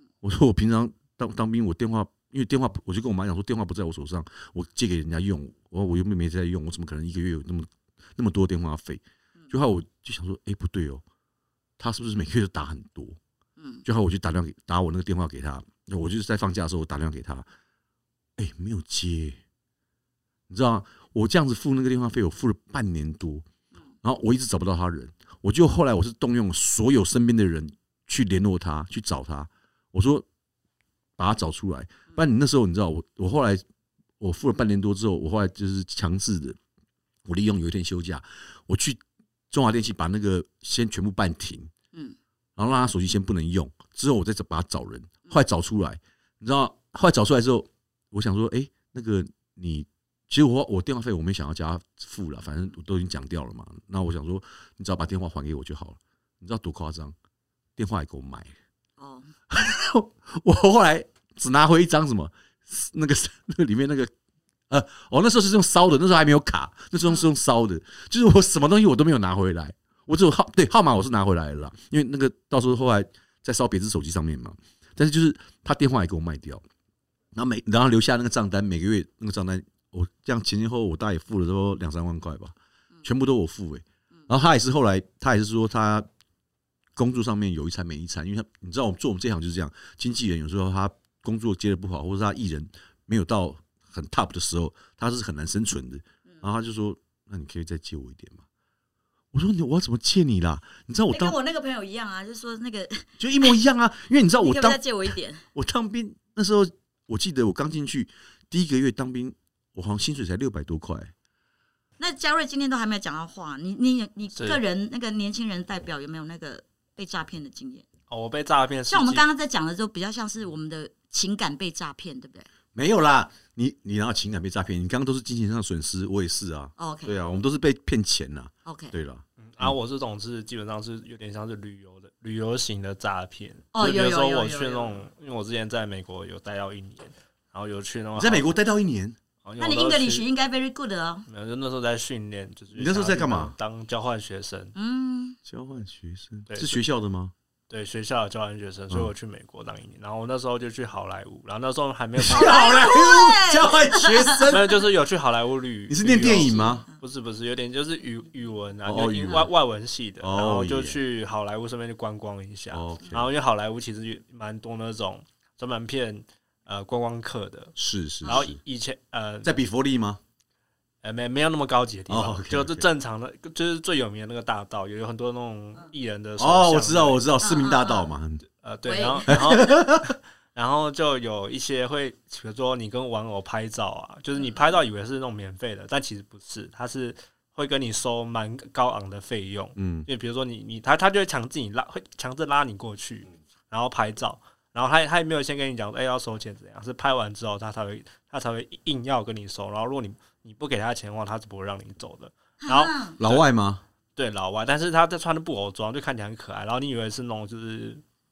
我说：“我平常当当兵，我电话因为电话，我就跟我妈讲说，电话不在我手上，我借给人家用，我我又没没在用，我怎么可能一个月有那么那么多电话费？”就后来我就想说：“哎、不对哦，他是不是每个月都打很多？”嗯，就后来我就打电话给打我那个电话给他，我就是在放假的时候我打电话给他，哎、没有接，你知道吗我这样子付那个电话费，我付了半年多，然后我一直找不到他人，我就后来我是动用所有身边的人去联络他，去找他，我说把他找出来，不然你那时候你知道我我后来我付了半年多之后，我后来就是强制的，我利用有一天休假，我去中华电信把那个先全部办停，嗯，然后让他手机先不能用，之后我再把他找人，后来找出来，你知道，后来找出来之后，我想说，哎、那个你。其实我我电话费我没想要加付了，反正我都已经讲掉了嘛。那我想说，你只要把电话还给我就好了。你知道多夸张？电话也给我买了 哦，我后来只拿回一张什么 那个那个里面那个呃，哦，那时候是用烧的，那时候还没有卡，那时候是用烧的，就是我什么东西我都没有拿回来，我只有号对号码我是拿回来了啦，因为那个到时候后来再烧别只手机上面嘛，但是就是他电话也给我卖掉，然后每然后留下那个账单，每个月那个账单我这样前前后后我大概也付了都两三万块吧，嗯全部都我付诶、然后他也是后来他也是说他。工作上面有一餐没一餐，因为他你知道我们做我们这行就是这样，经纪人有时候他工作接的不好，或者他艺人没有到很 top 的时候，他是很难生存的。然后他就说：“那你可以再借我一点吗？”我说：“你我要怎么借你啦？你知道我哎跟当我那个朋友一样啊，就说那个，就一模一样啊，因为你知道你我可不可以当再借我一点？我当兵那时候，我记得我刚进去第一个月当兵，我好像薪水才六百多块、那嘉瑞今天都还没有讲到话，你你你是个人那个年轻人代表有没有那个被诈骗的经验？哦，我被诈骗，像我们刚刚在讲的，就比较像是我们的情感被诈骗，对不对没有啦。你你然后情感被诈骗，你刚刚都是金钱上的损失，我也是啊。 ？OK 对啊，我们都是被骗钱呐、 OK，对了，啊，我这种是基本上是有点像是旅游的旅游型的诈骗。哦就比有如有说有我有去有那种，因为我之前在美国有待到一年，然后有去那种你在美国待到一年，好，那那你 English 应该 very good 哦。没有，就那时候在训练，就是你那时候在干嘛？当交换学生，嗯，交换学生对是学校的吗？对学校的交换学生，所以嗯我去美国当一年，然后我那时候就去好莱坞，然后那时候还没有好莱坞交换学 没生，有，就是有去好莱坞旅。 你是念电旅游影吗？不是不是，有点就是语语文啊，哦就语语文外外文系的，然哦后就耶去好莱坞顺便去观光一下。 OK，然后因为好莱坞其实也蛮多那种专门骗呃观光客的，是是然后是，以前呃在比佛利吗？呃没没有那么高级的地哦方， ，OK，就是 OK 正常的，就是最有名的那个大道，有有很多那种艺人的嗯哦，我知道，我知知道，市民大道嘛，呃对，喂然后然后 然后就有一些会，比如说你跟玩偶拍照啊，就是你拍照以为是那种免费的，但其实不是，它是会跟你收蛮高昂的费用。嗯，就比如说你你他他就会强制你拉，会强制拉你过去，嗯然后拍照，然后他也他也没有先跟你讲，哎、要收钱怎样，是拍完之后他才会他才会硬要跟你收，然后如果你你不给他钱的话，他是不会让你走的。然后啊老外吗？对老外，但是他在穿的布偶装，就看起来很可爱，然后你以为是那种就是